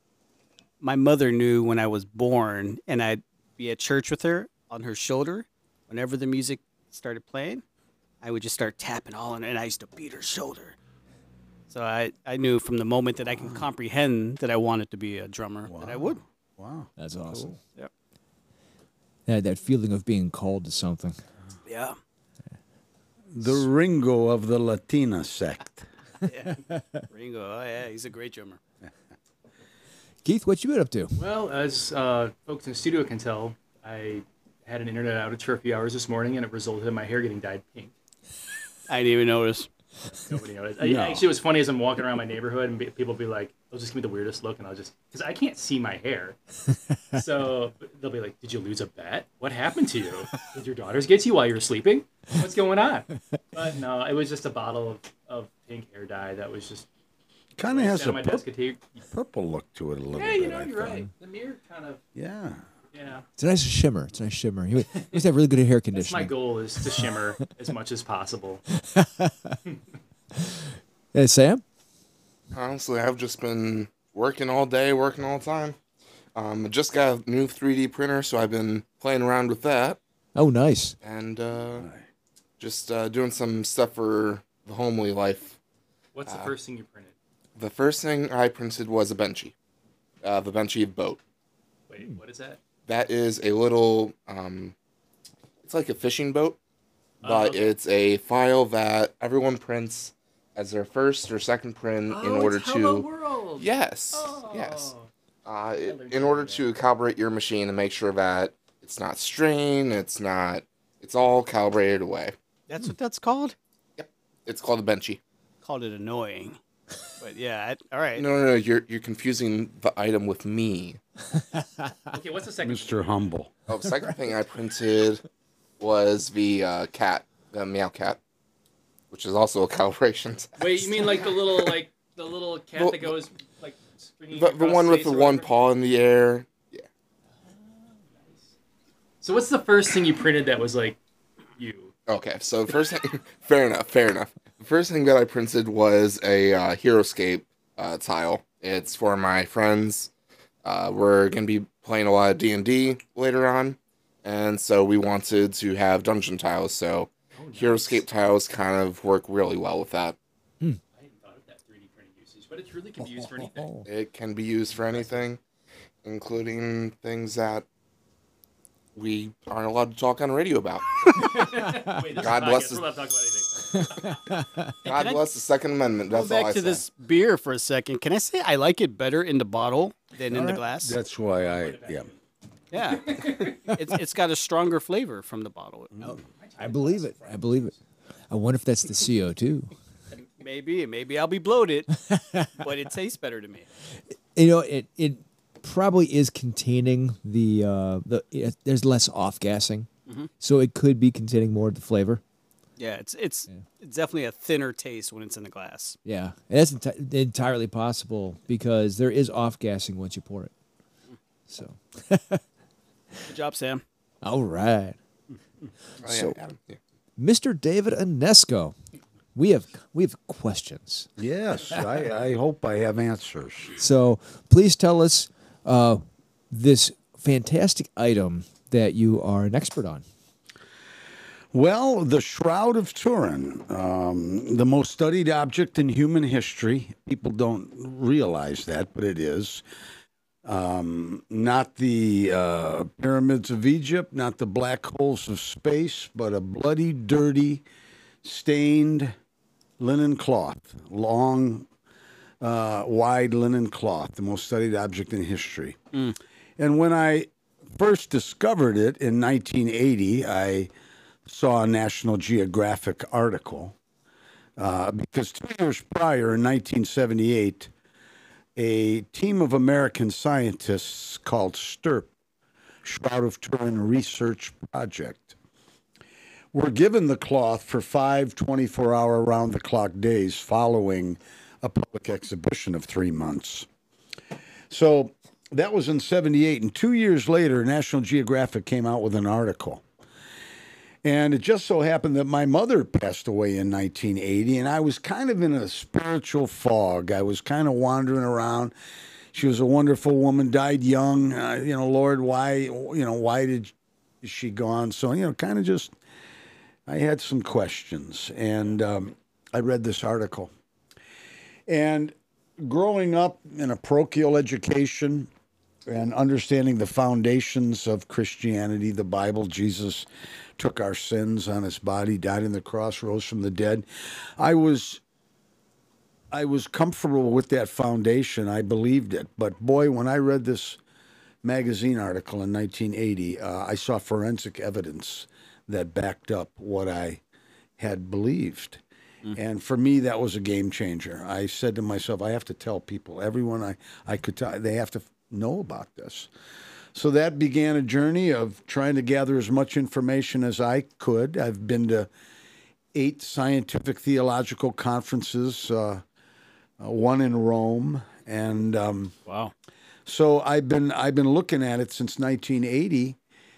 my mother knew when I was born, and I'd be at church with her on her shoulder. Whenever the music started playing, I would just start tapping all in, and I used to beat her shoulder. So I, I knew from the moment that I can comprehend that I wanted to be a drummer that I would. Wow. That's awesome. Yep. Yeah, that feeling of being called to something. Yeah. The Ringo of the Latina sect. yeah. Ringo, oh yeah, he's a great drummer. Keith, what you been up to? Well, as uh, folks in the studio can tell, I had an internet outage for a few hours this morning, and it resulted in my hair getting dyed pink. I didn't even notice. Nobody noticed. I, actually, it was funny as I'm walking around my neighborhood, and be- people be like, "They'll just give me the weirdest look," and I'll just because I can't see my hair, so they'll be like, "Did you lose a bet? What happened to you? Did your daughters get you while you were sleeping? What's going on?" But no, it was just a bottle of, of pink hair dye that was just Kind of has sat a pur- desk. at tea- purple look to it a little Yeah, bit. Yeah, you know, I you're found. right. The mirror kind of Yeah. Yeah. It's a nice shimmer. It's a nice shimmer. He you must have really good hair That's my goal is to shimmer as much as possible. Hey, Sam? Honestly, I've just been working all day, working all the time. Um, I just got a new 3D printer, so I've been playing around with that. Oh, nice. And uh, just uh, doing some stuff for the homely life. What's Uh, the first thing you printed? The first thing I printed was a Benchy, uh, the Benchy boat. Wait, what is that? That is a little, um, it's like a fishing boat, Oh, but okay. it's a file that everyone prints as their first or second print in Oh, order it's Hello to. World. Yes, yes. Oh. Uh, learned in order to calibrate your machine and make sure that it's not strained, it's not, it's all calibrated away. That's what that's called. Yep, it's called a Benchy. Called it annoying, but yeah. I, all right. No, no, no, you're you're confusing the item with me. Okay, what's the second? Mr. Humble. Oh, second thing I printed was the uh, cat, the meow cat, which is also a calibration. test. Wait, you mean like the little like the little cat Well, that goes like springing the, the one with the one whatever? paw in the air? Yeah. Nice. So what's the first thing you printed that was like you? Okay, so first thing, fair enough, fair enough. The first thing that I printed was a uh, HeroScape uh, tile. It's for my friends. Uh, we're gonna be playing a lot of D and D later on, and so we wanted to have dungeon tiles. So HeroScape tiles kind of work really well with that. I hadn't thought of that 3D printing usage, but it really can be used for anything. It can be used for anything, including things that we aren't allowed to talk on radio about. Wait, this God is bless podcast. His- We're allowed to talk about anything. God Can I- bless the Second Amendment. Go That's all back I to say. this beer for a second. Can I say I like it better in the bottle than in the glass? That's why I, yeah. Yeah, it's it's got a stronger flavor from the bottle. I believe it. I believe it. I wonder if that's the CO2. Maybe maybe I'll be bloated, but it tastes better to me. You know, it it probably is containing the uh the it, there's less off gassing, so it could be containing more of the flavor. Yeah, it's it's it's definitely a thinner taste when it's in the glass. Yeah, and that's enti- entirely possible because there is off gassing once you pour it. So, Good job, Sam. all right, Oh, yeah, so- Adam, yeah. Mr. David Anesco, we have we have questions. Yes, I, I hope I have answers. So please tell us uh, this fantastic item that you are an expert on. Well, the Shroud of Turin, um, the most studied object in human history. People don't realize that, but it is. Um, not the uh, pyramids of Egypt, not the black holes of space, but a bloody, dirty, stained linen cloth, long, uh, wide linen cloth, the most studied object in history. And when I first discovered it in 1980, I saw a National Geographic article uh, because two years prior, in 1978, a team of American scientists called STURP, Shroud of Turin Research Project, were given the cloth for five 24 hour round the clock days following a public exhibition of three months. So that was in 78. And two years later, National Geographic came out with an article. And it just so happened that my mother passed away in 1980, and I was kind of in a spiritual fog. I was kind of wandering around. She was a wonderful woman, died young. Uh, you know, Lord, why, you know, why did she gone? So, you know, kind of just, I had some questions, and um, I read this article. And growing up in a parochial education and understanding the foundations of Christianity, the Bible, Jesus took our sins on his body, died on the cross, rose from the dead. I was I was comfortable with that foundation. I believed it. But boy, when I read this magazine article in 1980, uh, I saw forensic evidence that backed up what I had believed. And for me, that was a game changer. I said to myself, I have to tell people, everyone I, I could tell, they have to know about this. So that began a journey of trying to gather as much information as I could. I've been to eight scientific theological conferences, uh, uh, one in Rome, and um, Wow. so I've been I've been looking at it since 1980,